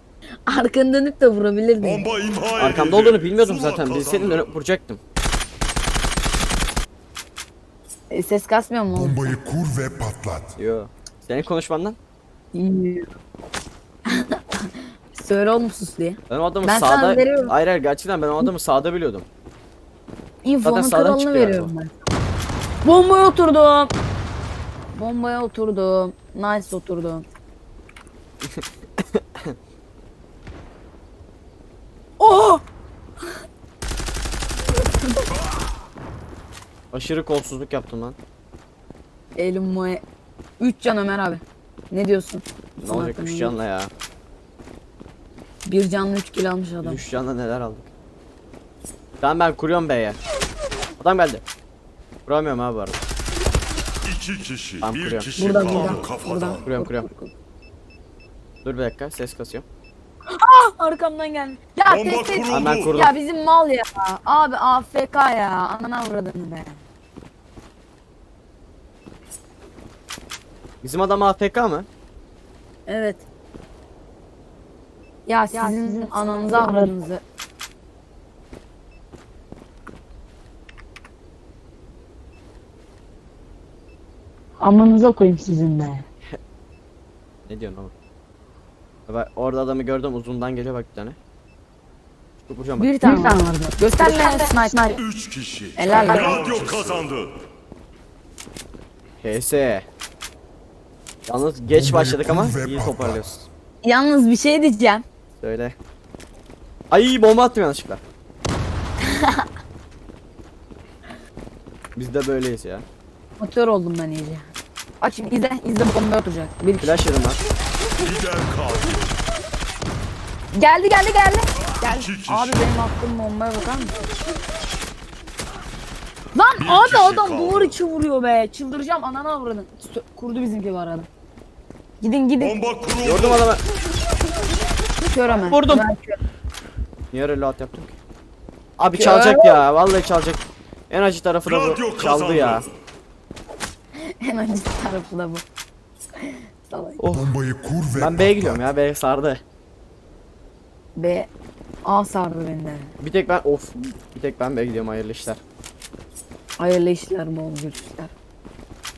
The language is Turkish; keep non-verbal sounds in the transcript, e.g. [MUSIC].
Arkanı dönüp de vurabilirdin. Bomba imha edildi. Arkamda olduğunu bilmiyordum Zula zaten. Bilseydim kazandı. dönüp vuracaktım. E, ses kasmıyor mu oğlum? Bombayı kur ve patlat. Yo. Senin konuşmandan Bilmiyorum. Söyle oğlum sus diye. ben o adamı Ben sana sağda... veriyorum. Hayır hayır gerçekten ben o adamı sağda biliyordum. İnfonun sağdan kralını çıkıyor veriyorum ben. Bombaya oturdum. Bombaya oturdum. Nice oturdum. [LAUGHS] oh! [LAUGHS] Aşırı kolsuzluk yaptım lan. Elim moe. 3 can Ömer abi. Ne diyorsun? Ne olacak 3 canla ya. Bir canlı 3 kill almış adam. 3 canla neler aldık. Tamam ben kuruyorum B'ye. Adam geldi. Kuramıyorum abi bu arada. İki kişi. Tamam, bir kuruyorum. kişi Burada kaldı burada. kafadan. Burada. Kuruyorum kuruyorum. Dur bir dakika ses kasıyorum. Arkamdan geldi. Ya Bomba et. kuruldu. Hemen. Ya bizim mal ya. Abi AFK ya. Anana avradını be. Bizim adam AFK mı? Evet. Ya sizin, ananızı avradınızı. Amanıza koyayım sizin de. Ne diyorsun oğlum? Bak orada adamı gördüm uzundan geliyor bak bir tane. Dur vuracağım bak. Bir tane, Bir tane var. vardı. Göster lan sniper. Üç kişi. Helal lan. Radyo kazandı. HS. Yalnız geç başladık ama iyi toparlıyoruz. Yalnız bir şey diyeceğim. Söyle. Ay bomba attım yanlışlıkla. [LAUGHS] Biz de böyleyiz ya. Motor oldum ben iyice. Bak şimdi izle, izle bomba oturacak. Bir kişi. Flash yedim lan. Lider. Geldi geldi geldi. Geldi. İki kişi. Abi benim attığım bombaya bakar mısın? Lan Bir abi kişi adam duvar içi vuruyor be. Çıldıracağım ananı avradın. Kurdu bizimki bu arada. Gidin gidin. Bomba kuruldu. Gördüm adamı. Kör hemen. Vurdum. Ben kör. Niye öyle at yaptım ki? Abi çalacak ya. Vallahi çalacak. En acı tarafı da bu. Çaldı ya. [LAUGHS] En acı tarafı da bu. Salak. Bombayı kur ve Ben B'ye gidiyorum ya. B sardı. Be. A sardı beni de. Bir tek ben of. Bir tek ben B'ye gidiyorum hayırlı işler. Hayırlı işler bol güçler.